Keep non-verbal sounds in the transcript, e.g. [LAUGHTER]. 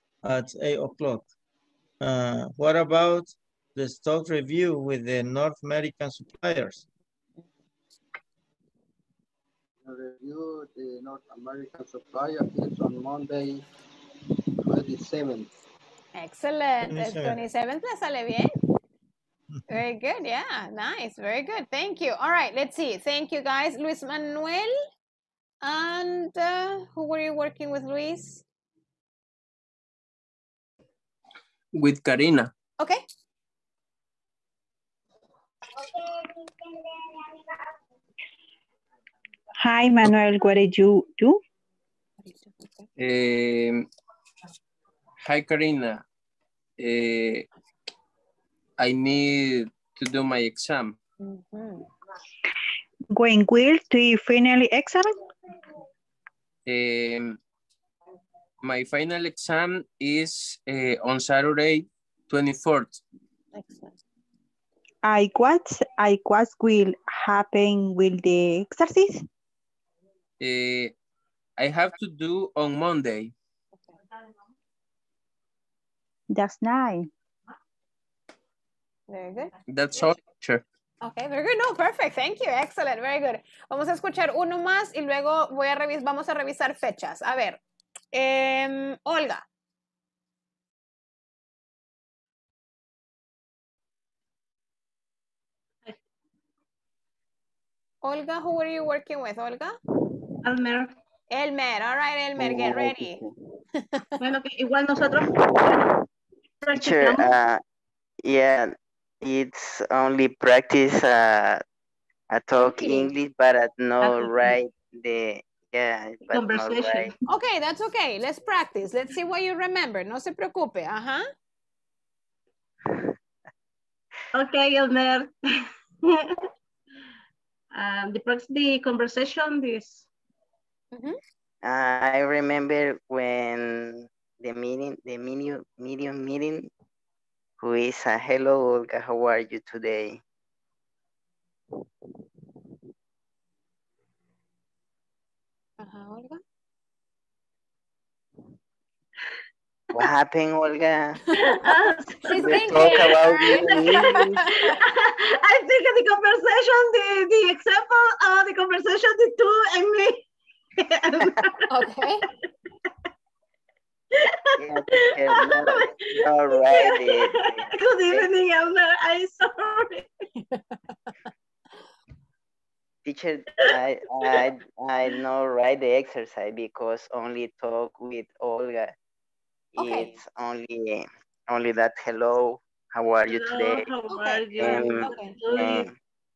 at 8 o'clock. Uh, what about the stock review with the North American suppliers? The review the North American supplier is on Monday, 27th. Excellent. 27th le sale bien. Very good. Yeah, nice. Very good. Thank you. All right, let's see. Thank you, guys. Luis Manuel. And uh, who were you working with, Luis? With Karina. Okay. Hi, Manuel. What did you do? Um, hi, Karina. Uh, I need to do my exam. When will the final exam? Um, my final exam is uh, on Saturday, 24th. I what I what will happen with the exercise? Uh, I have to do on Monday. That's nice. Very good. That's all, sure. Okay, very good. No, perfect. Thank you. Excellent. Very good. Vamos a escuchar uno más y luego voy a revis vamos a revisar fechas. A ver, em, Olga. Olga, who were you working with, Olga? Elmer. Elmer, all right, Elmer, get ready. [LAUGHS] Bueno, que igual nosotros Teacher, uh, yeah, it's only practice uh, I talk English, but I not write the yeah, but not Conversation. write. Okay, that's okay. Let's practice. Let's see what you remember. No se preocupe. Ajá. Okay, Elmer. [LAUGHS] um, the practice the conversation is I remember when the meeting, the medium medium meeting, who is uh, hello Olga, how are you today? Ajá, Olga. What happened, Olga? [LAUGHS] She's We talk about [LAUGHS] I think the conversation, the, the example, uh, the conversation, the two and me. [LAUGHS] Okay. Yeah, teacher, no, no, the- the- Good evening, Elmer. I'm sorry. [LAUGHS] Teacher, I, I, I know write the exercise because only talk with Olga. Okay. It's only, only that hello, how are you Hello, today? how Okay. are you? And, Okay. and